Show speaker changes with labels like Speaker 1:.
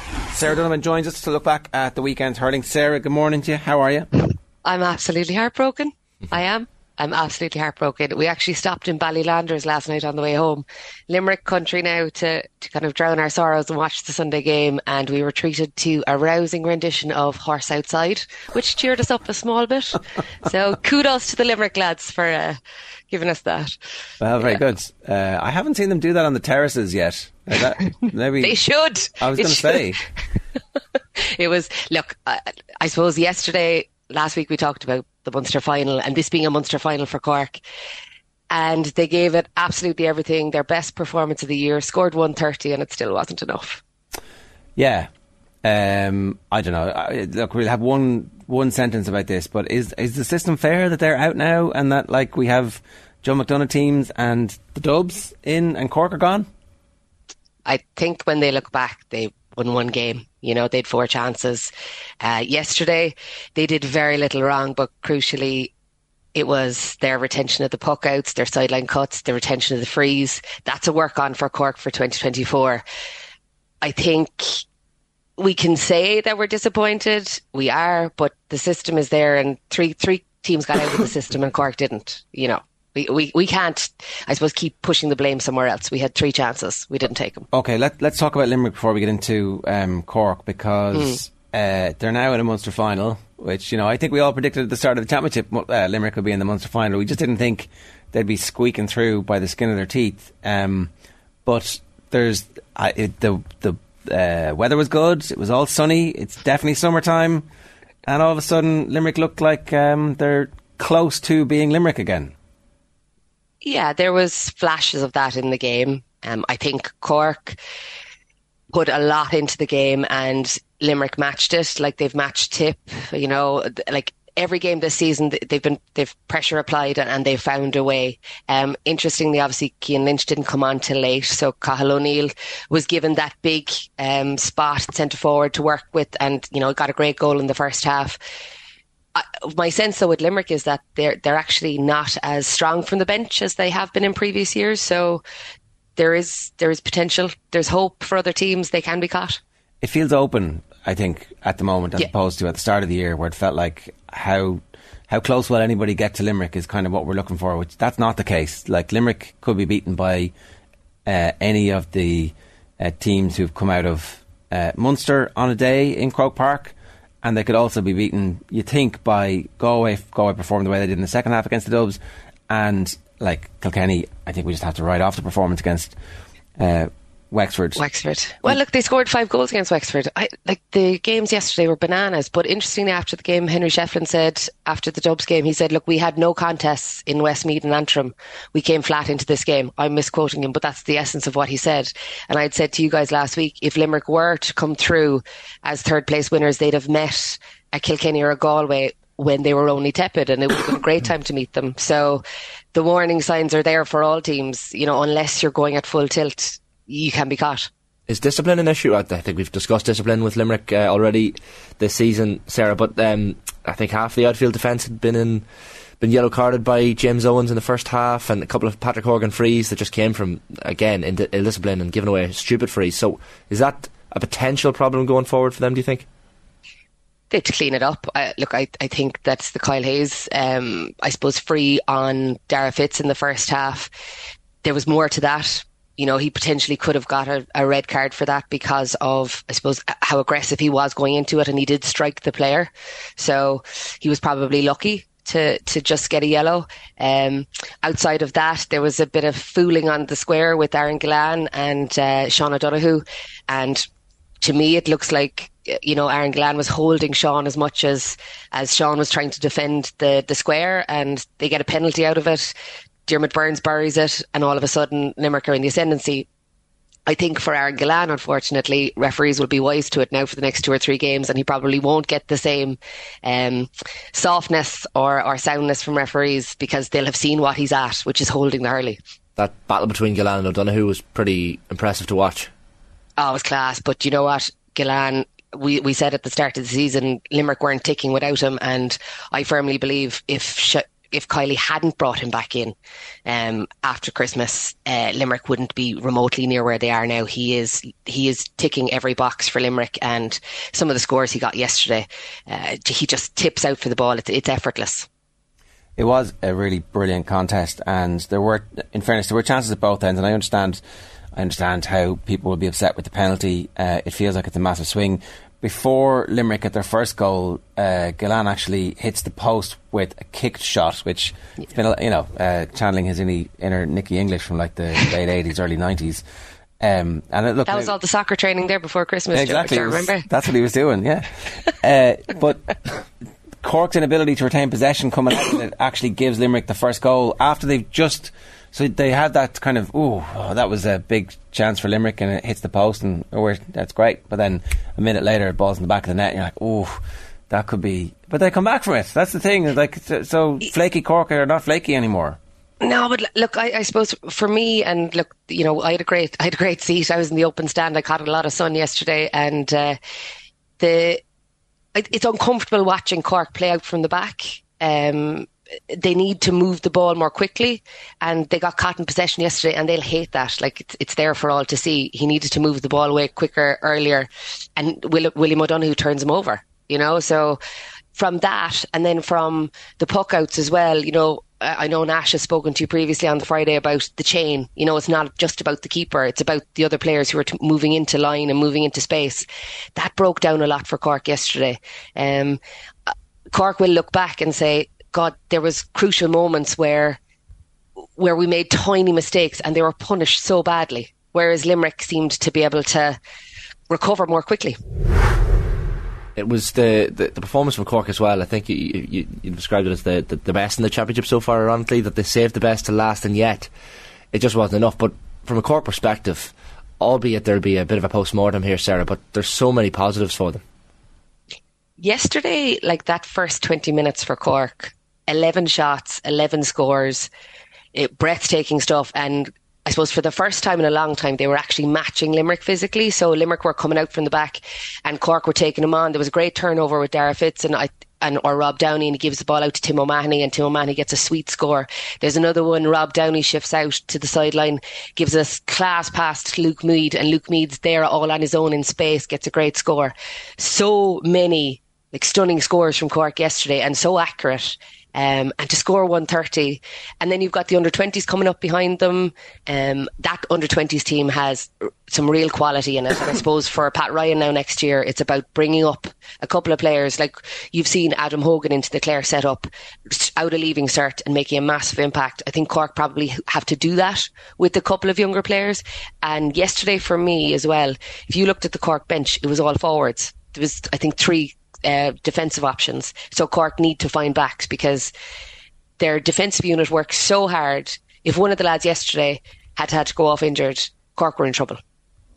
Speaker 1: Sarah Donovan joins us to look back at the weekend's hurling. Sarah, good morning to you. How are you?
Speaker 2: I'm absolutely heartbroken. I am. I'm absolutely heartbroken. We actually stopped in Ballylanders last night on the way home. Limerick country now to, to kind of drown our sorrows and watch the Sunday game. And we were treated to a rousing rendition of Horse Outside, which cheered us up a small bit. so kudos to the Limerick lads for uh, giving us that.
Speaker 1: Well, very yeah. good. Uh, I haven't seen them do that on the terraces yet. That,
Speaker 2: maybe they should.
Speaker 1: I was going to say.
Speaker 2: it was, look, I, I suppose yesterday, last week we talked about the Munster final and this being a Munster final for Cork. And they gave it absolutely everything, their best performance of the year, scored 130, and it still wasn't enough.
Speaker 1: Yeah. Um, I don't know. Look, we'll have one one sentence about this, but is is the system fair that they're out now and that like we have Joe McDonagh teams and the Dubs in and Cork are gone?
Speaker 2: I think when they look back, they won one game. You know, they had four chances. Uh, yesterday, they did very little wrong, but crucially, it was their retention of the puck outs, their sideline cuts, the retention of the frees. That's a work on for Cork for 2024. I think we can say that we're disappointed. We are, but the system is there, and three three teams got out of the system, and Cork didn't. You know, we, we, we can't, I suppose, keep pushing the blame somewhere else. We had three chances. We didn't take them.
Speaker 1: Okay, let, let's talk about Limerick before we get into um, Cork because mm. uh, they're now in a Munster final, which, you know, I think we all predicted at the start of the championship uh, Limerick would be in the Munster final. We just didn't think they'd be squeaking through by the skin of their teeth. Um, but there's uh, it, the the uh, weather was good. It was all sunny. It's definitely summertime, and all of a sudden Limerick looked like um, they're close to being Limerick again.
Speaker 2: Yeah, there was flashes of that in the game. Um, I think Cork put a lot into the game and Limerick matched it like they've matched Tip, you know, like every game this season they've been they've pressure applied and, and they've found a way. Um, interestingly, obviously Cian Lynch didn't come on till late, so Cathal O'Neill was given that big um, spot centre forward to work with, and you know got a great goal in the first half my sense though with Limerick is that they're they're actually not as strong from the bench as they have been in previous years. So there is there is potential. There's hope for other teams. They can be caught.
Speaker 1: It feels open, I think, at the moment, as yeah. opposed to at the start of the year, where it felt like how how close will anybody get to Limerick is kind of what we're looking for. Which that's not the case. Like Limerick could be beaten by uh, any of the uh, teams who've come out of uh, Munster on a day in Croke Park and they could also be beaten, you think, by Galway. Galway performed the way they did in the second half against the Dubs, and like Kilkenny, I think we just have to write off the performance against uh, Wexford.
Speaker 2: Wexford. Well, look, they scored five goals against Wexford. I, like the games yesterday were bananas. But interestingly, after the game, Henry Shefflin said after the Dubs game, he said, "Look, we had no contests in Westmeath and Antrim. We came flat into this game." I'm misquoting him, but that's the essence of what he said. And I'd said to you guys last week, if Limerick were to come through as third place winners, they'd have met a Kilkenny or a Galway when they were only tepid, and it would have been a great time to meet them. So the warning signs are there for all teams. You know, unless you're going at full tilt you can be caught.
Speaker 3: Is discipline an issue? I think we've discussed discipline with Limerick uh, already this season, Sarah. But um, I think half the outfield defence had been in been yellow carded by James Owens in the first half, and a couple of Patrick Horgan frees that just came from again indiscipline and giving away stupid frees. So is that a potential problem going forward for them? Do you think?
Speaker 2: They to clean it up. I, look, I, I think that's the Kyle Hayes, um, I suppose, free on Darragh Fitz in the first half. There was more to that you know, he potentially could have got a, a, red card for that because of, I suppose, how aggressive he was going into it, and he did strike the player. So he was probably lucky to to just get a yellow. Um, outside of that, there was a bit of fooling on the square with Aaron Gillane and uh, Sean O'Donoghue, and to me, it looks like you know Aaron Gillane was holding Sean as much as as Sean was trying to defend the the square, and they get a penalty out of it. Diarmaid Byrnes buries it, and all of a sudden Limerick are in the ascendancy. I think for Aaron Gillane, unfortunately, referees will be wise to it now for the next two or three games, and he probably won't get the same um, softness or, or soundness from referees because they'll have seen what he's at, which is holding the hurley.
Speaker 3: That battle between Gillane and O'Donoghue was pretty impressive to watch.
Speaker 2: Oh, it was class. But you know what? Gillane we, we said at the start of the season Limerick weren't ticking without him, and I firmly believe if Sh- if Kiely hadn't brought him back in um, after Christmas, uh, Limerick wouldn't be remotely near where they are now. He is he is ticking every box for Limerick, and some of the scores he got yesterday, uh, he just tips out for the ball. It's, it's effortless.
Speaker 1: It was a really brilliant contest, and there were, in fairness, there were chances at both ends, and I understand. I understand how people will be upset with the penalty. Uh, it feels like it's a massive swing before Limerick get their first goal, uh, Gillane actually hits the post with a kicked shot, which yeah. been, you know, uh, channeling his inner Nicky English from like the late eighties, early nineties. Um, and it, look,
Speaker 2: that was all the soccer training there before Christmas.
Speaker 1: Exactly,
Speaker 2: George,
Speaker 1: was, remember? That's what he was doing. Yeah, uh, but Cork's inability to retain possession coming out it actually gives Limerick the first goal after they've just so they had that kind of, ooh, oh, that was a big chance for Limerick and it hits the post and oh, that's great. But then a minute later, it balls in the back of the net and you're like, ooh, that could be. But they come back from it. That's the thing. Like, so flaky Cork are not flaky anymore.
Speaker 2: No, but look, I, I, suppose for me, and look, you know, I had a great, I had a great seat. I was in the open stand. I caught a lot of sun yesterday, and uh, the it's uncomfortable watching Cork play out from the back. Um, they need to move the ball more quickly and they got caught in possession yesterday and they'll hate that like it's, it's there for all to see he needed to move the ball away quicker earlier and William O'Donoghue turns him over you know so from that and then from the puck outs as well you know I know Nash has spoken to you previously on the Friday about the chain. You know, it's not just about the keeper; it's about the other players who are t- moving into line and moving into space. That broke down a lot for Cork yesterday. Um, Cork will look back and say God, there was crucial moments where where we made tiny mistakes and they were punished so badly, whereas Limerick seemed to be able to recover more quickly.
Speaker 3: It was the, the, the performance from Cork as well. I think you, you, you described it as the, the, the best in the championship so far. Ironically, that they saved the best to last, and yet it just wasn't enough. But from a Cork perspective, albeit there'll be a bit of a post mortem here, Sarah, but there's so many positives for them.
Speaker 2: Yesterday, like that first 20 minutes for Cork, 11 shots, 11 scores, it, breathtaking stuff. And I suppose for the first time in a long time, they were actually matching Limerick physically. So Limerick were coming out from the back and Cork were taking them on. There was a great turnover with Darragh Fitz and I, and or Rob Downey and he gives the ball out to Tim O'Mahony and Tim O'Mahony gets a sweet score. There's another one, Rob Downey shifts out to the sideline, gives us class pass to Luke Meade and Luke Meade's there all on his own in space, gets a great score. So many like stunning scores from Cork yesterday and so accurate um, and to score 130. And then you've got the under 20s coming up behind them. Um, that under 20s team has some real quality in it. And I suppose for Pat Ryan now next year, it's about bringing up a couple of players like you've seen Adam Hogan into the Clare setup out of leaving cert and making a massive impact. I think Cork probably have to do that with a couple of younger players. And yesterday for me as well, if you looked at the Cork bench, it was all forwards. There was, I think, three uh, defensive options. So Cork need to find backs because their defensive unit works so hard. If one of the lads yesterday had had to go off injured, Cork were in trouble.